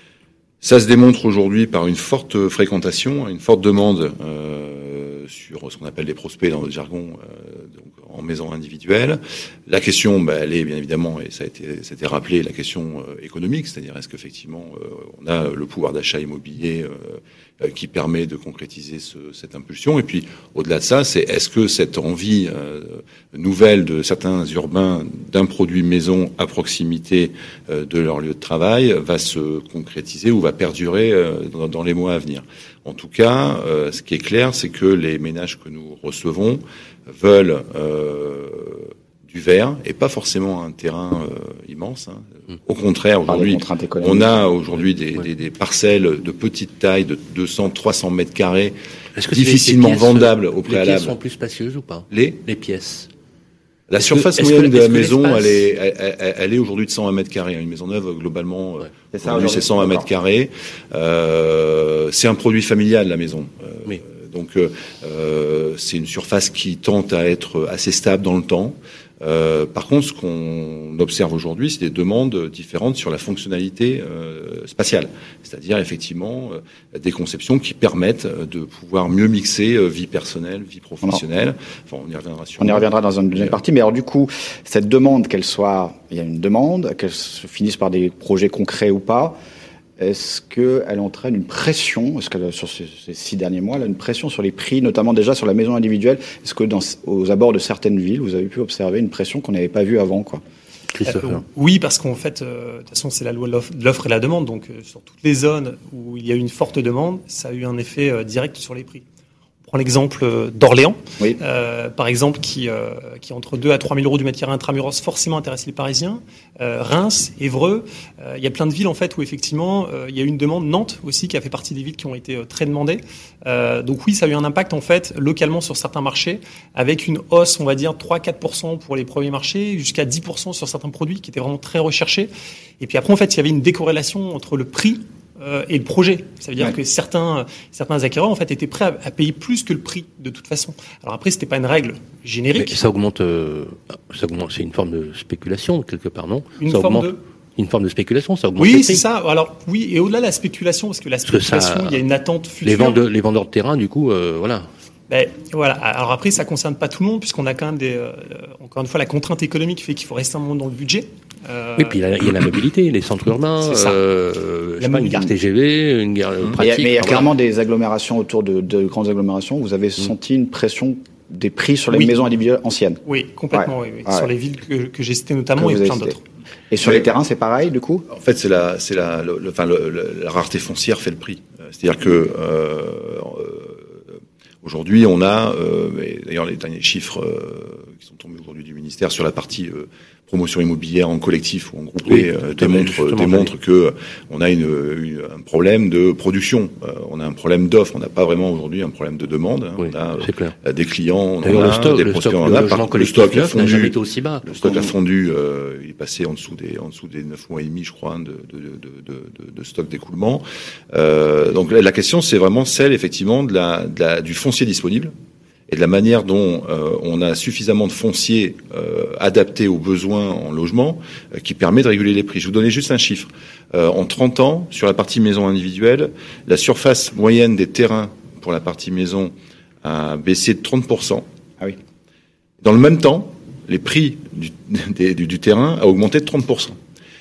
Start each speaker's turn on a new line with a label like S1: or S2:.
S1: Ça se démontre aujourd'hui par une forte fréquentation, une forte demande euh, sur ce qu'on appelle les prospects dans notre jargon, euh, en maison individuelle. La question, bah, elle est bien évidemment, et ça a été, rappelé, la question euh, économique, c'est-à-dire est-ce qu'effectivement euh, on a le pouvoir d'achat immobilier euh, qui permet de concrétiser ce, cette impulsion. Et puis au-delà de ça, c'est est-ce que cette envie nouvelle de certains urbains d'un produit maison à proximité de leur lieu de travail va se concrétiser ou va perdurer dans les mois à venir? En tout cas, ce qui est clair, c'est que les ménages que nous recevons veulent euh, du verre et pas forcément un terrain euh, immense. Hein. Hmm. Au contraire, aujourd'hui, on a aujourd'hui des, des, des, parcelles de petite taille, de 200, 300 mètres carrés, difficilement les, vendables au préalable. Les
S2: pièces sont plus spacieuses ou pas?
S1: Les
S2: Les pièces.
S1: La surface moyenne de la maison, elle est, elle, elle est aujourd'hui de 120 mètres carrés. Une maison neuve, globalement, ouais. c'est 120 mètres carrés. Euh, c'est un produit familial, la maison. Euh, oui. Donc euh, c'est une surface qui tente à être assez stable dans le temps. Euh, par contre, ce qu'on observe aujourd'hui, c'est des demandes différentes sur la fonctionnalité euh, spatiale, c'est-à-dire effectivement euh, des conceptions qui permettent de pouvoir mieux mixer euh, vie personnelle, vie professionnelle. Enfin, on y reviendra sur.
S3: On y reviendra dans une deuxième partie, mais alors du coup, cette demande, qu'elle soit, il y a une demande, qu'elle se finisse par des projets concrets ou pas. Est-ce qu'elle entraîne une pression, est-ce que sur ces, ces, six derniers mois, a une pression sur les prix, notamment déjà sur la maison individuelle? Est-ce que dans, aux abords de certaines villes, vous avez pu observer une pression qu'on n'avait pas vue avant quoi?
S4: Euh, oui, parce qu'en fait, euh, de toute façon, c'est la loi de l'offre et la demande. Donc, euh, sur toutes les zones où il y a eu une forte demande, ça a eu un effet euh, direct sur les prix l'exemple euh, d'Orléans, oui. euh, par exemple, qui, euh, qui entre 2 à 3 000 euros du mètre carré intramuros forcément intéresse les Parisiens. Euh, Reims, Évreux, il y a plein de villes en fait où effectivement il y a eu une demande. Nantes aussi qui a fait partie des villes qui ont été très demandées. donc oui, ça a eu un impact en fait localement sur certains marchés, avec une hausse, on va dire 3-4% pour les premiers marchés, jusqu'à 10% sur certains produits qui étaient vraiment très recherchés. Et puis après en fait, il y avait une décorrélation entre le prix euh, et le projet. Ça veut dire ouais. que certains, certains acquéreurs en fait étaient prêts à, à, payer plus que le prix de toute façon. Alors après, c'était pas une règle générique.
S2: Mais ça augmente, euh, ça augmente. C'est une forme de spéculation quelque part, non?
S4: Une
S2: ça
S4: forme
S2: augmente.
S4: de
S2: une forme de spéculation, ça augmente.
S4: Oui, c'est ça. Alors oui, et au-delà de la spéculation, parce que la spéculation, ça, il y a une attente future.
S2: Les vendeurs, les vendeurs de terrain, du coup, euh, voilà.
S4: Ben, voilà. Alors après, ça concerne pas tout le monde, puisqu'on a quand même des, euh, encore une fois, la contrainte économique fait qu'il faut rester un moment dans le budget.
S2: Euh... Oui, puis il y, a, il y, a la mobilité, les centres urbains, euh, pas, une gare TGV, une gare
S3: mmh.
S2: pratique.
S3: Mais il y a, clairement des agglomérations autour de, de, grandes agglomérations. Vous avez mmh. senti une pression des prix sur les
S4: oui.
S3: maisons individuelles anciennes.
S4: Oui, complètement. Ouais. Oui, oui. Ouais. Sur les villes que, que j'ai citées notamment et plein d'autres.
S3: Et sur les terrains, c'est pareil, du coup?
S1: En fait, c'est la, c'est la, le, le, enfin, le, la rareté foncière fait le prix. C'est-à-dire que euh, Aujourd'hui, on a, euh, d'ailleurs les derniers chiffres euh, qui sont tombés aujourd'hui du ministère sur la partie euh, promotion immobilière en collectif ou en groupé oui, euh, démontrent, démontre que on a une, une, un problème de production, euh, on a un problème d'offre, on n'a pas vraiment aujourd'hui un problème de demande. Hein.
S2: Oui,
S1: on a
S2: clair.
S1: des clients, on
S2: en
S1: a
S2: le stock,
S1: des
S2: le stock,
S1: on a
S2: le
S1: par,
S2: le stock
S1: a fondu,
S2: aussi bas.
S1: Le stock a fondu, euh, il est passé en dessous des en dessous des neuf mois et demi, je crois, hein, de, de, de, de, de stock d'écoulement. donc la question, c'est vraiment celle effectivement de la, de la, du foncier disponible et de la manière dont euh, on a suffisamment de foncier euh, adapté aux besoins en logement euh, qui permet de réguler les prix. Je vous donnais juste un chiffre. en 30 ans, sur la partie maison individuelle, la surface moyenne des terrains pour la partie maison a baissé de 30%.
S3: Ah oui.
S1: Dans le même temps, les prix du, du, du terrain a augmenté de 30%.